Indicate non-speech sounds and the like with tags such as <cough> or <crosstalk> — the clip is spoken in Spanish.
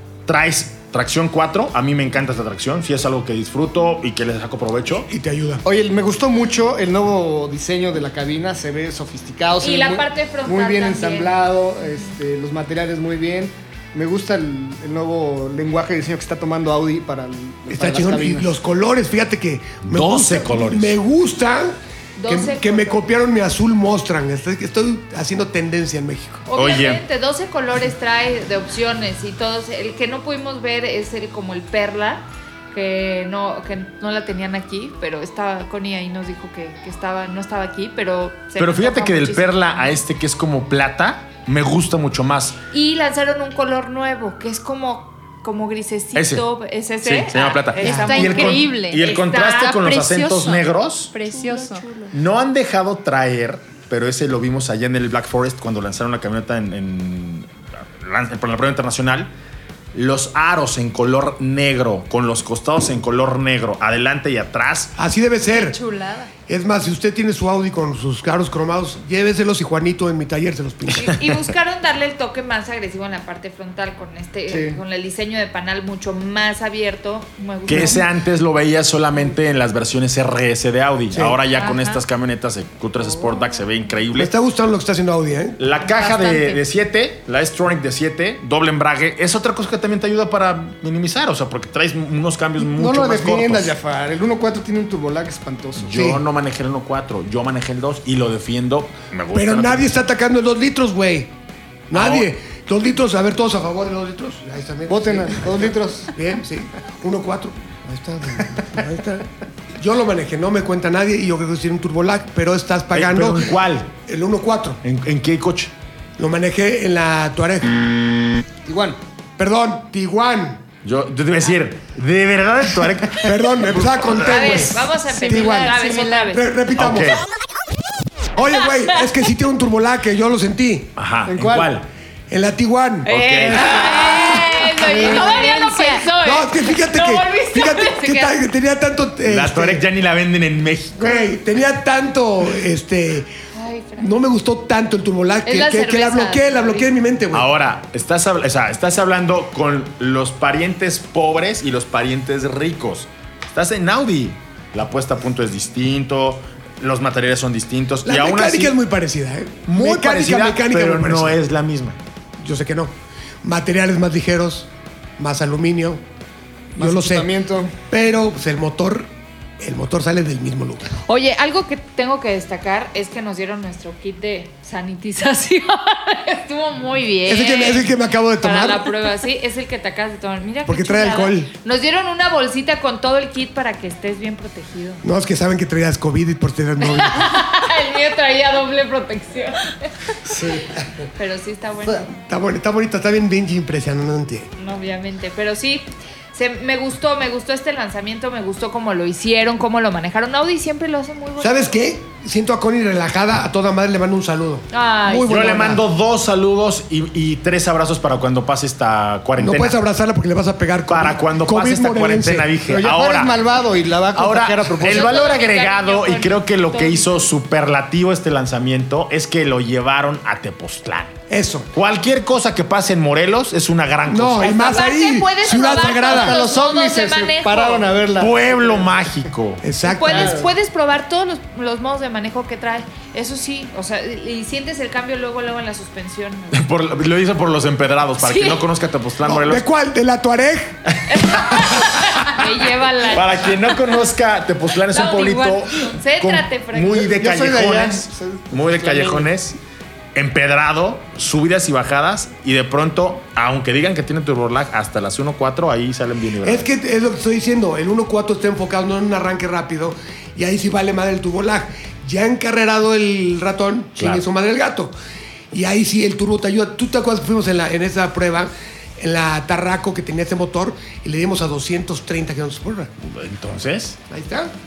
Traes tracción 4. A mí me encanta esta tracción. Si es algo que disfruto y que le saco provecho. Y te ayuda. Oye, me gustó mucho el nuevo diseño de la cabina, se ve sofisticado. se Y ve la muy- parte frontal Muy bien también. ensamblado, este, los materiales muy bien. Me gusta el, el nuevo lenguaje de diseño que está tomando Audi para, el, para Está las chingón. Y cabinas. los colores, fíjate que. 12 gusta- colores. Me gusta. que- 12 que, me colores. copiaron mi azul Mostran. Estoy, estoy haciendo tendencia en México. Obviamente, 12 colores trae de opciones y todos. El que no pudimos ver es el como el perla, que no, que no la tenían aquí, pero estaba, Connie ahí nos dijo que, que estaba, no estaba aquí, pero se Pero me fíjate antoja que del muchísimo. perla a este que es como plata, me gusta mucho más. Y lanzaron un color nuevo, que es como, como grisecito. ¿Es ese? Sí, se llama Ah, plata. Está Y el con- increíble. Y el Está contraste con los precioso. acentos negros. Precioso. No han dejado traer, pero ese lo vimos allá en el Black Forest cuando lanzaron la camioneta en, en- lan- por la prueba internacional. Los aros en color negro, con los costados en color negro, adelante y atrás. Así debe ser. Chulada. Es más, si usted tiene su Audi con sus caros cromados, lléveselos y Juanito en mi taller se los pinta. Y, y buscaron darle el toque más agresivo en la parte frontal con este, Sí. con el diseño de panal mucho más abierto. Me gustó Que ese antes lo veía solamente en las versiones RS de Audi. Ahora ya con Ajá. estas camionetas de Q3 Sportback se Me ve increíble. está gustando lo que está haciendo Audi, ¿eh? La caja Bastante. de 7, la S-Tronic de 7, doble embrague, es otra cosa que también te ayuda para minimizar, o sea, porque traes unos cambios mucho no lo más defiendas, cortos. Jafar. El 1.4 tiene un turbolag espantoso. Yo Sí. no manejé el 1.4, yo manejé el 2 y lo defiendo. Me gusta. Pero la- nadie está atacando el 2 litros, güey. Nadie. Dos litros, a ver, todos a favor de dos litros. Ahí está, mira. Voten a Sí. dos litros. Bien, sí. 1.4. Ahí está. güey. Ahí está. Yo lo manejé, no me cuenta nadie y yo creo que tiene un turbolag, pero estás Eh, pagando pero ¿en cuál? el 1.4. ¿En, en qué coche? Lo manejé en la Tuareg. Igual. Perdón, Tiguan. Yo, yo te iba a decir, de verdad el Touareg. Perdón, <laughs> me empezaba con T, A ver, güey. vamos a empezar Pues, Igual. otra vez, otra vez. Re- repitamos. Ok, Oye, güey, es que sí tiene un turbolag que yo lo sentí. Ajá, ¿En ¿en cuál? cuál? En la Tiguan. <laughs> Eso, eso, y Eh, todavía lo pensó, ¿eh? No, es que fíjate Lo que, volviste a fíjate que pensar. ta- que tenía tanto... eh, La este, Touareg ya ni la venden en México. Güey, tenía tanto, este... Ay, Fran. No me gustó tanto el turbolag Es que, la que- que la cerveza. bloqueé, la bloqueé en mi mente, güey. Ahora, estás, habl- o sea, estás hablando con los parientes pobres y los parientes ricos. Estás en Audi. La puesta a punto es distinto, los materiales son distintos. La y aún mecánica así, es muy parecida, ¿eh? muy mecánica, parecida, mecánica, pero muy parecida. no es la misma. Yo sé que no. Materiales más ligeros, más aluminio. yo lo sé. equipamiento. Pero pues, el motor el motor sale del mismo lugar. Oye, algo que tengo que destacar es que nos dieron nuestro kit de sanitización. <laughs> Estuvo muy bien. Es el, que, es el que me acabo de tomar. Para la prueba, sí, es el que te acabas de tomar. Mira qué Porque trae chulada. alcohol. Nos dieron una bolsita con todo el kit para que estés bien protegido. No, es que saben que traías COVID y por tener novio. <laughs> el mío traía doble protección. Pero sí está bueno. está, bueno, está bonito, está bien bien impresionante. Obviamente, pero sí. se- me gustó, me gustó este lanzamiento, me gustó cómo lo hicieron, cómo lo manejaron. Audi siempre lo hace muy bueno. ¿Sabes qué? Siento a Connie relajada, a toda madre le mando un saludo. Ay, Muy sí. Yo buena le onda. mando dos saludos y, y tres abrazos para cuando pase esta No cuarentena. puedes abrazarla porque le vas a pegar con- para cuando COVID pase esta morelense. cuarentena, Pero dije. Jafar es Ahora, malvado y la va a ahora contagiar a propósito. el Yo valor todo mi agregado, cariño y con creo que lo todo que mi hizo cariño. superlativo este lanzamiento es que lo llevaron a Tepoztlán. Eso. Cualquier cosa que pase en Morelos es una gran No, cosa. y más Aparte, ahí, puedes ciudad robar sagrada. Hasta los Los ovnis modos de se manejo. pararon a verla. Pueblo mágico. Exacto. Puedes, puedes probar todos los, los modos de manejo que trae. Eso sí, o sea, y, y sientes el cambio luego, luego en la suspensión. <laughs> ¿no? Por- lo hice por los empedrados, para Sí. quien no conozca Tepoztlán, No, Morelos. ¿De cuál? ¿De la Tuareg? Me lleva la. Para quien no conozca, Tepoztlán es un No, pueblito igual. Céntrate, con- Frank. muy de Yo soy de allá. callejones, Soy muy de tlaxcalteca. callejones, empedrado, subidas y bajadas, y de pronto, aunque digan que tiene turbolag, hasta las 1.4 ahí salen bien librados. Es que es lo que estoy diciendo, el 1.4 está enfocado no en un arranque rápido y ahí sí vale madre el turbo lag. Ya encarrerado el ratón, Claro. chingue su madre el gato. Y ahí sí el turbo te ayuda. ¿Tú te acuerdas que fuimos en, la, en esa prueba, en la Tarraco que tenía ese motor y le dimos a 230 kilómetros por hora? Entonces, Ahí está.